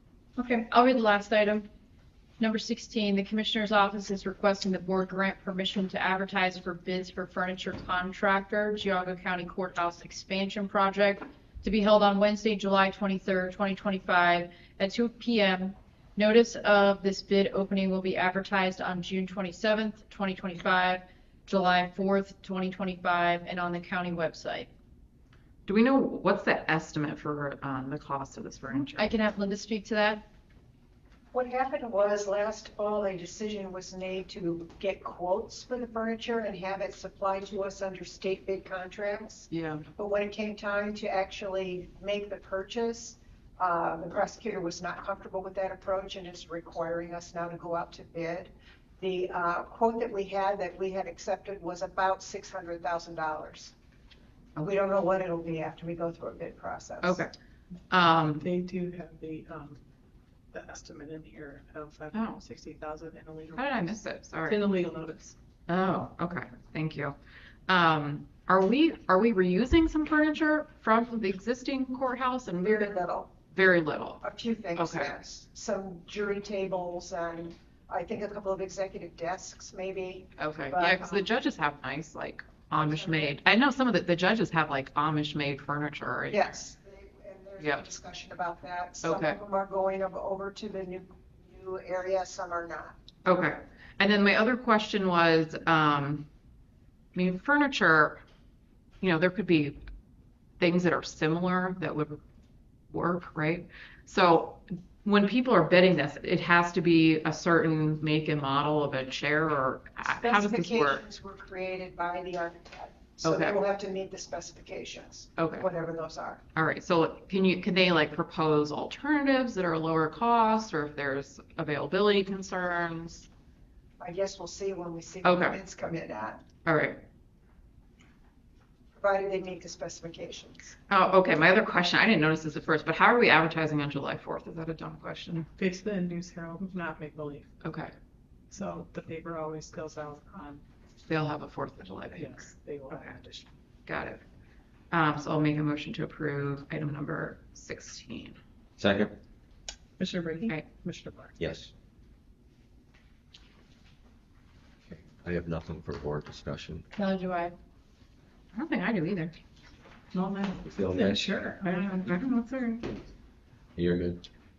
Okay, I'll read the last item. Number 16, the Commissioner's Office is requesting the board grant permission to advertise for bids for furniture contractor, Geauga County Courthouse Expansion Project, to be held on Wednesday, July 23rd, 2025, at 2 PM. Notice of this bid opening will be advertised on June 27th, 2025, July 4th, 2025, and on the county website. Do we know, what's the estimate for um, the cost of this furniture? I can have Linda speak to that. What happened was last fall, a decision was made to get quotes for the furniture and have it supplied to us under state bid contracts. Yeah, But when it came time to actually make the purchase, uh, the prosecutor was not comfortable with that approach and is requiring us now to go out to bid. The uh, quote that we had, that we had accepted, was about $600,000. We don't know what it'll be after we go through a bid process. okay. Um, They do have the, um, the estimate in here of five hundred and sixty thousand in a legal. how did I miss it? It's in Sorry. the legal notice. Oh, okay, thank you. Um, are we, are we reusing some furniture from the existing courthouse and Very very, little. very little? A few things, Okay. yes. Some jury tables and I think a couple of executive desks, maybe. Okay, yeah, because the But- um, judges have nice, like Amish made, I know some of the, the judges have like Amish made furniture. right? Yes. And there's Yeah. no discussion about that. Some of Okay. them are going ov- over to the new, new area, some are not. Okay, and then my other question was, um, I mean, furniture, you know, there could be things that are similar that would work, right? So when people are bidding this, it has to be a certain make and model of a chair or how does this work? Specifications were created by the architect. So Okay. they will have to meet the specifications, Okay, whatever those are. all right, so can you, can they like propose alternatives that are lower cost or if there's availability concerns? I guess we'll see when we see the Okay. bids come in at, All right, provided they meet the specifications. oh, okay, my other question, I didn't notice this at first, but how are we advertising on July 4th? Is that a dumb question? It's the News Herald, not make believe. Okay, So the paper always goes out on, they'll have a Fourth of July page. yes, they will have to. Got it. Um, so I'll make a motion to approve item number sixteen. Second? Commissioner Brady? Aye. Commissioner Blair? Yes. I have nothing for board discussion. Neither do I. I don't think I do either. No, I You feel good? sure. I don't, I don't know what's there. You're good?